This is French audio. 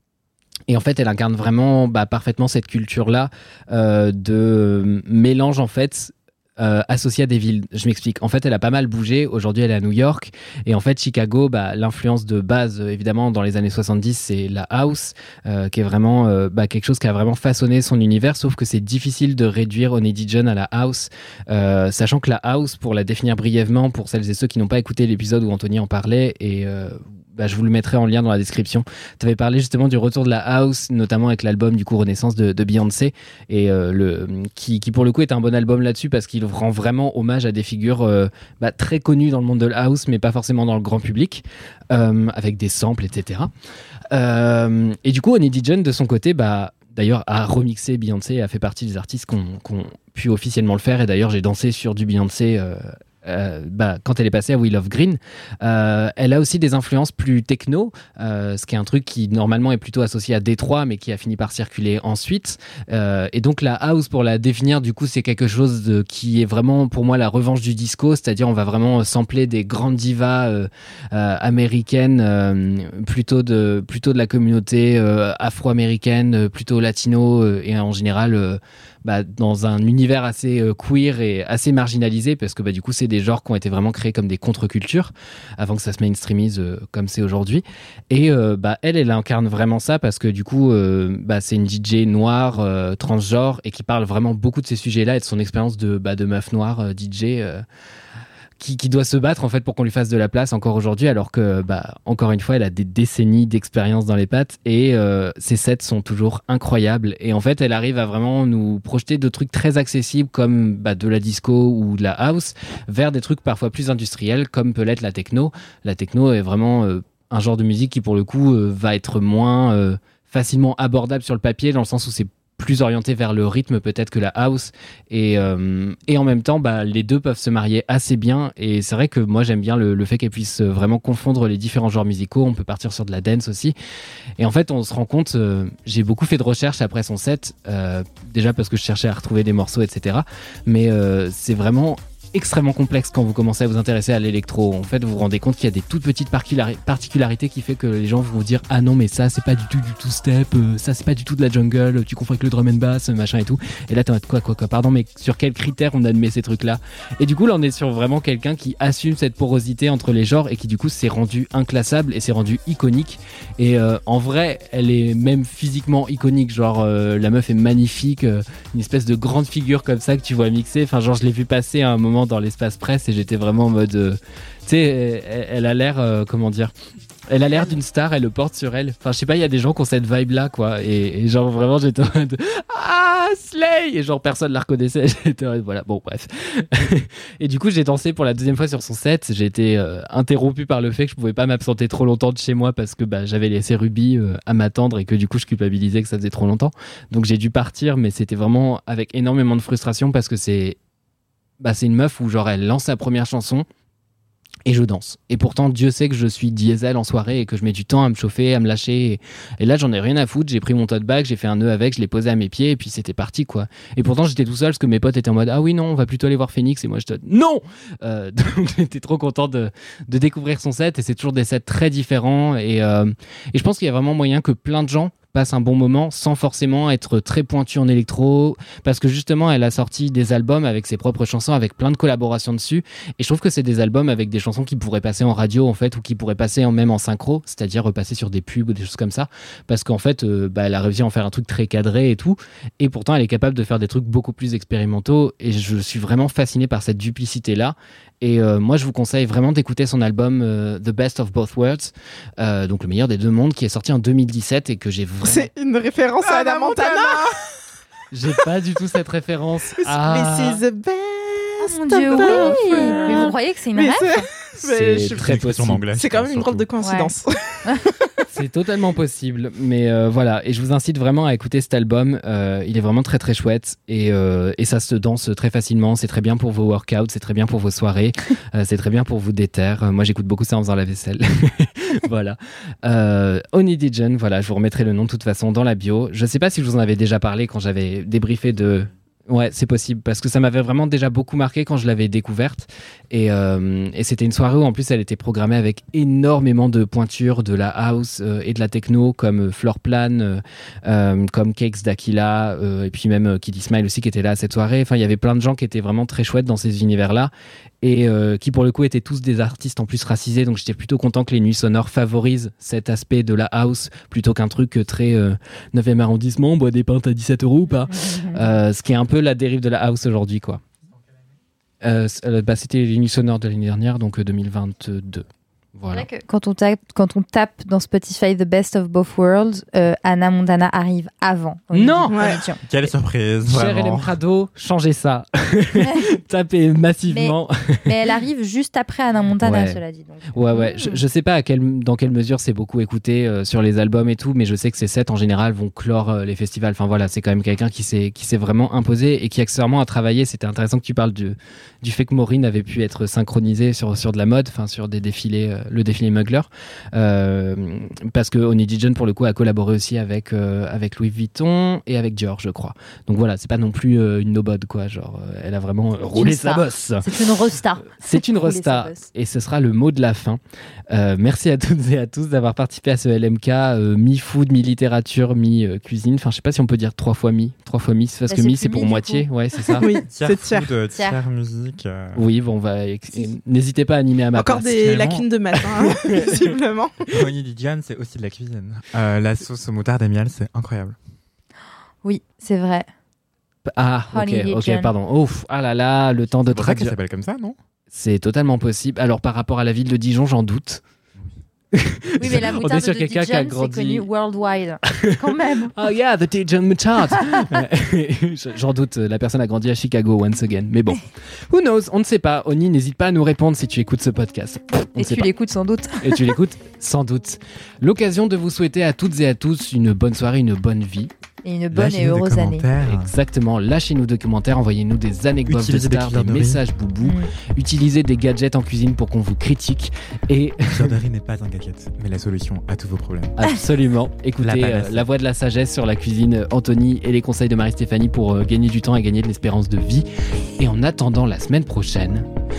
Et en fait, elle incarne vraiment bah, parfaitement cette culture-là euh, de mélange en fait euh, à des villes. Je m'explique. En fait, elle a pas mal bougé. Aujourd'hui, elle est à New York. Et en fait, Chicago, bah, l'influence de base, évidemment, dans les années 70, c'est la house, euh, qui est vraiment euh, bah, quelque chose qui a vraiment façonné son univers. Sauf que c'est difficile de réduire Honey Dijon à la house, sachant que la house, pour la définir brièvement, pour celles et ceux qui n'ont pas écouté l'épisode où Anthony en parlait, et bah, je vous le mettrai en lien dans la description. Tu avais parlé justement du retour de la house, notamment avec l'album du coup Renaissance de, Beyoncé, et euh, le, qui, pour le coup est un bon album là-dessus parce qu'il rend vraiment hommage à des figures euh, bah, très connues dans le monde de la house, mais pas forcément dans le grand public, euh, avec des samples, etc. Et du coup, Honey Dijon, de son côté, bah, d'ailleurs, a remixé Beyoncé et a fait partie des artistes qui ont pu officiellement le faire. Et d'ailleurs, j'ai dansé sur du Beyoncé. Euh, bah, quand elle est passée à We Love Green, Euh, elle a aussi des influences plus techno, euh, ce qui est un truc qui normalement est plutôt associé à Détroit, mais qui a fini par circuler ensuite. Et donc la house, pour la définir, du coup, c'est quelque chose qui est vraiment pour moi la revanche du disco, c'est-à-dire on va vraiment sampler des grandes divas américaines, plutôt de plutôt de la communauté afro-américaine, plutôt latino et en général. bah, dans un univers assez queer et assez marginalisé parce que bah, du coup c'est des genres qui ont été vraiment créés comme des contre-cultures avant que ça se mainstreamise euh, comme c'est aujourd'hui. Et euh, bah, elle elle incarne vraiment ça parce que du coup euh, bah, c'est une DJ noire transgenre et qui parle vraiment beaucoup de ces sujets là et de son expérience de, bah, de meuf noire DJ qui, doit se battre en fait pour qu'on lui fasse de la place encore aujourd'hui alors que bah, encore une fois elle a des décennies d'expérience dans les pattes et euh, ses sets sont toujours incroyables. Et en fait elle arrive à vraiment nous projeter de trucs très accessibles comme bah, de la disco ou de la house vers des trucs parfois plus industriels comme peut l'être la techno. La techno est vraiment euh, un genre de musique qui pour le coup euh, va être moins facilement abordable sur le papier dans le sens où c'est plus orienté vers le rythme peut-être que la house. Et, euh, et en même temps bah, les deux peuvent se marier assez bien. Et c'est vrai que moi j'aime bien le, fait qu'elles puissent euh, vraiment confondre les différents genres musicaux. On peut partir sur de la dance aussi. Et en fait on se rend compte euh, j'ai beaucoup fait de recherches après son set déjà parce que je cherchais à retrouver des morceaux etc mais c'est vraiment extrêmement complexe quand vous commencez à vous intéresser à l'électro. En fait, vous vous rendez compte qu'il y a des toutes petites particularités qui fait que les gens vont vous dire ah non mais ça c'est pas du tout du tout step, euh, ça c'est pas du tout de la jungle, tu confonds avec le drum and bass, machin et tout. Et là t'es en quoi quoi quoi pardon mais sur quels critères on admet ces trucs là Et du coup là on est sur vraiment quelqu'un qui assume cette porosité entre les genres et qui du coup s'est rendu inclassable et s'est rendu iconique. Et euh, en vrai elle est même physiquement iconique, genre euh, la meuf est magnifique, une espèce de grande figure comme ça que tu vois mixer. Enfin genre je l'ai vu passer à un moment dans l'espace presse et j'étais vraiment en mode, euh, tu sais, elle, a l'air, euh, comment dire. Elle a l'air d'une star, elle le porte sur elle. Enfin, je sais pas, il y a des gens qui ont cette vibe là, quoi. Et, et genre, vraiment, j'étais en mode Ah, Slay Et genre, personne la reconnaissait. J'étais en mode, voilà, bon, bref. et du coup, j'ai dansé pour la deuxième fois sur son set. J'ai été euh, interrompu par le fait que je pouvais pas m'absenter trop longtemps de chez moi parce que bah, j'avais laissé Ruby euh, à m'attendre et que du coup, je culpabilisais que ça faisait trop longtemps. Donc, j'ai dû partir, mais c'était vraiment avec énormément de frustration parce que c'est bah, c'est une meuf où genre elle lance sa première chanson et je danse. Et pourtant, Dieu sait que je suis diesel en soirée et que je mets du temps à me chauffer, à me lâcher. Et, là, j'en ai rien à foutre. J'ai pris mon tote bag, j'ai fait un nœud avec, je l'ai posé à mes pieds et puis c'était parti, quoi. Et pourtant, j'étais tout seul parce que mes potes étaient en mode Ah oui, non, on va plutôt aller voir Phoenix. Et moi, je te Non Euh, Donc, j'étais trop content de, de découvrir son set et c'est toujours des sets très différents. Et, euh, et je pense qu'il y a vraiment moyen que plein de gens passent un bon moment sans forcément être très pointu en électro parce que justement elle a sorti des albums avec ses propres chansons avec plein de collaborations dessus. Et je trouve que c'est des albums avec des chansons qui pourraient passer en radio en fait ou qui pourraient passer en même en synchro c'est-à-dire repasser sur des pubs ou des choses comme ça. Parce qu'en fait euh, bah, elle a réussi à en faire un truc très cadré et tout. Et pourtant elle est capable de faire des trucs beaucoup plus expérimentaux. Et je suis vraiment fasciné par cette duplicité là et euh, moi je vous conseille vraiment d'écouter son album euh, The Best of Both Worlds euh, donc le meilleur des deux mondes qui est sorti en 2017 et que j'ai vraiment C'est une référence à Anna Montana. j'ai pas du tout cette référence ah. This is the best. Oh mon dieu, oui Mais vous croyez que c'est une rêve c'est- très possible d'anglais, C'est quand même une drôle de coïncidence. C'est totalement possible, mais euh, voilà. Et je vous incite vraiment à écouter cet album. Euh, il est vraiment très très chouette et, euh, et ça se danse très facilement. C'est très bien pour vos workouts, c'est très bien pour vos soirées, euh, c'est très bien pour vous déterre. Moi, j'écoute beaucoup ça en faisant la vaisselle. voilà. Euh, Oni Dijon, voilà. Je vous remettrai le nom de toute façon dans la bio. Je sais pas si je vous en avais déjà parlé quand j'avais débriefé de Ouais, c'est possible parce que ça m'avait vraiment déjà beaucoup marqué quand je l'avais découverte et, euh, et c'était une soirée où en plus elle était programmée avec énormément de pointures de la house euh, et de la techno comme euh, euh, comme Cakes d'Aquila et puis même Kiddy Smile aussi qui était là à cette soirée. Enfin, il y avait plein de gens qui étaient vraiment très chouettes dans ces univers-là et euh, qui pour le coup étaient tous des artistes en plus racisés. Donc j'étais plutôt content que les nuits sonores favorisent cet aspect de la house plutôt qu'un truc très euh, 9e arrondissement, on boit des pintes à 17 euros ou pas. Euh, ce qui est un peu la dérive de la house aujourd'hui, quoi. Euh, euh, bah, C'était les nuits sonores de l'année dernière, donc euh, 2022. Voilà. C'est vrai que quand on, tape, quand on tape dans Spotify The Best of Both Worlds, euh, Anna Montana arrive avant. On Non Ouais. Quelle surprise, Cher. Hélène Prado, changez ça. Tapez massivement. Mais elle arrive juste après Anna Montana, Ouais. cela dit. donc. Ouais, ouais. Je, je sais pas à dans quelle mesure c'est beaucoup écouté euh, sur les albums et tout, mais je sais que ces sets en général vont clore euh, les festivals. Enfin voilà, c'est quand même quelqu'un qui s'est vraiment imposé et qui accessoirement a travaillé. C'était intéressant que tu parles du, du fait que Maureen avait pu être synchronisée sur, sur de la mode, enfin sur des défilés, euh, le défilé Mugler. Euh, parce que John pour le coup a collaboré aussi avec, euh, avec Louis Vuitton et avec Dior, je crois. Donc voilà, c'est pas non plus euh, une nobody quoi. Genre, euh, elle a vraiment euh, roulé sa bosse. C'est une rosta. C'est une bosse. et ce sera le mot de la fin. Euh, merci à toutes et à tous d'avoir participé à ce LMK euh, mi-food, mi-littérature, mi-cuisine. Enfin, je sais pas si on peut dire trois fois mi, trois fois mi, parce Bah, que mi c'est pour moitié, coup. ouais c'est ça. Oui, Tiers c'est tiers. food, Tiers. musique. euh, Oui, bon, on va. N'hésitez pas à animer à ma Encore place. des finalement. lacunes de matin, hein, visiblement. Honey Dijon, c'est aussi de la cuisine. Euh, la sauce au moutarde et miel, c'est incroyable. Oui, c'est vrai. Ah, ok, Honey ok, Dijon. pardon. Ouf, ah là là, le temps de C'est pour ça qu'elle traduire. s'appelle comme ça, non? C'est totalement possible. Alors, par rapport à la ville de Dijon, j'en doute. Oui, mais la On est moutarde sur de quelqu'un qui a c'est grandi- connu worldwide. Quand même. Oh yeah, the Dijon Moutarde. J'en doute, la personne a grandi à Chicago once again. Mais bon, who knows, on ne sait pas. Oni, n'hésite pas à nous répondre si tu écoutes ce podcast. On Et tu l'écoutes sans doute. Et tu l'écoutes sans doute. L'occasion de vous souhaiter à toutes et à tous une bonne soirée, une bonne vie. Et une bonne et heureuse année. commentaires. Exactement. Lâchez-nous des commentaires, envoyez-nous des anecdotes de Utilisez stars, des messages boubou. Utilisez des gadgets en cuisine pour qu'on vous critique. Et n'est pas un gadget, mais la solution à tous vos problèmes. absolument, écoutez La euh, la voix de la sagesse sur la cuisine, Anthony, et les conseils de Marie-Stéphanie pour euh, gagner du temps et gagner de l'espérance de vie. Et en attendant la semaine prochaine,